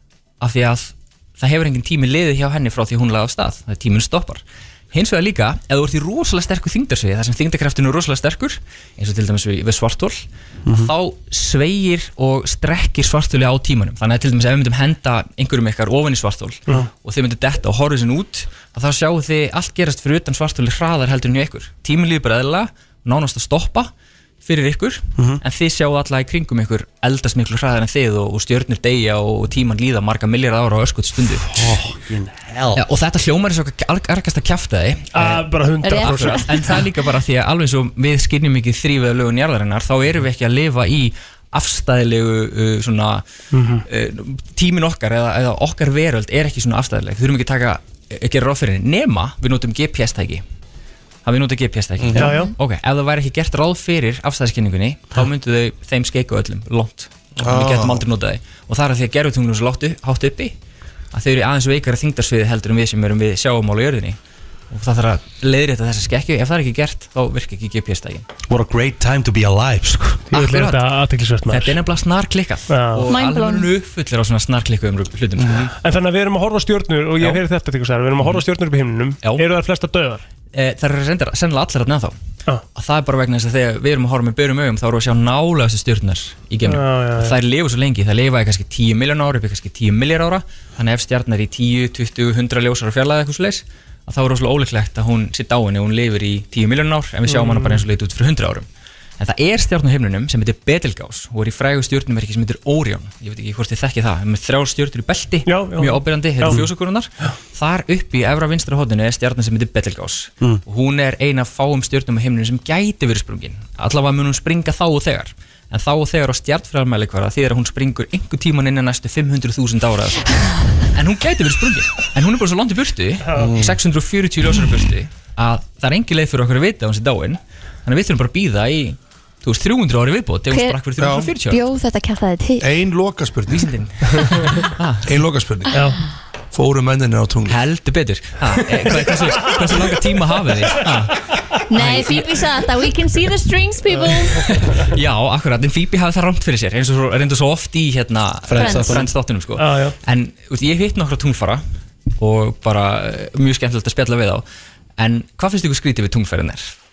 af því að það hefur engin tími liðið hjá henni frá því að hún laði af stað það er tíminn stoppar Hins vegar líka, ef þú ert í rosalega sterku þyngdarsviði, þar sem þyngdakraftinu er rosalega sterkur, eins og til dæmis við, við svartól, þá sveigir og strekkir svartóli á tímanum. Þannig að til dæmis ef við myndum henda einhverjum ykkar ofan í svartól og þið myndum detta og horfið sinn út, að þá sjáu þið allt gerast fyrir utan svartóli hraðar heldur en hjá ykkur. Tíminn líður bara eðla, nánast að stoppa fyrir ykkur, en þið sjáu alla í kringum ykkur eldast miklu hraðar en þið og, og stjörnur deyja og, og tíman líða marga milljara ára á öskut stundu. Já, og þetta hljómar eins og argast að kjafta Ah, bara 100% en það er líka bara því að alveg eins og við skynjum ekki þrýfið lögun jarðarinnar þá erum við ekki að lifa í afstæðilegu uh, svona mm tímin okkar eða, eða okkar veröld er ekki svona afstæðileg við þurfum ekki að taka, eh, gera ráð fyrir henni nema við notum GPS-tæki að við notum GPS-tæki Já, já. ok, ef það væri ekki gert ráð fyrir afstæðiskenningunni þá myndu þau þeim skeiku öllum lónt og við Ah. getum aldrei notað þau og það er að því að gerfutunglum svo láttu, hátt uppi að þau eru í aðeins veikara þingdarsviði heldur en við sem erum við sjáum á jörðinni og það þarf að leiðrétta þessa skekju ef það er ekki gert þá virka ekki GPS-tækin What a great time to be alive sko. Ég vil Akkurat. þetta aðteklisvert þetta maður er nefnilega snarklikkað Já. Mhm. og Mindblown. alveg uppfullir á svona snarklikkuðum hlutum sko. En þannig að við erum að horfa á stjórnur og Já. ég heyri þetta til þess að við erum að horfa á stjórnur upp í himninum Já. Eru þær flesta döðar? Eh, það eru reyndar- sennilega allar að neða þá Já. og það er bara vegna þess að þegar við erum að horfa með börum augum þá erum við að sjá nálega þessu stjórnar í geimnum Já, já, já. og það er lifu svo lengi, það lifa í kannski 10 miljón ára upp í kannski 10 miljór ára þannig að ef stjarnar er í 10, 20, 100 ljósar og fjarlæði eitthvað svoleiðis að þá er rosalega óleiklegt að hún sitt á henni og hún lifir í 10 miljón ár en við sjáum hana bara eins og leit út fyrir 100 árum en það er stjárn á himnunum sem heitir Betelgeuse og er í frægu stjórnumerki sem heitir Orion ég veit ekki hvort þið þekki það, með þrjár stjórnur í belti Já, já. mjög ábyrjandi, þetta Já. er fjósakurunar hérna þar upp í efra vinstra hóttinu er stjarnan sem heitir Betelgeuse Mm. og hún er eina fáum stjörnum á himninu sem gæti verið sprungin allavega mun hún springa þá og þegar en þá og þegar á stjartfræðarmæli hverða því er að hún springur einhver tíman innan næstu 500.000 ára eða svo. en hún gæti verið sprungin en hún er bara svo langt í burtu Mm. 640 ljósar í burtu að það er engin leið fyrir okkur að vita að hún sé dáin þannig að við þurfum bara að býða í þú veist 300 ári viðbót ef hún Hver- sprakk fyrir 340 ára. Bjó þetta kæftaði til Ein lokaspurning Vísindin. Ein lokaspurning Já. Fóru menninir á tungli heldur betur ha, eh, hvað- hversu, hversu langa tíma hafið þið ha, Nei, Phoebe sagði þetta We can see the strings, people Já, akkurat, en Phoebe hafði það rámt fyrir sér eins og svo, reyndu svo oft í hérna Friends. Friends Friends þáttunum sko Já, já. En út, ég hitt nokkra tungfara og bara eh, mjög skemmtilegt að spjalla við þá En hvað finnst ykkur skrítið við tungferðinir?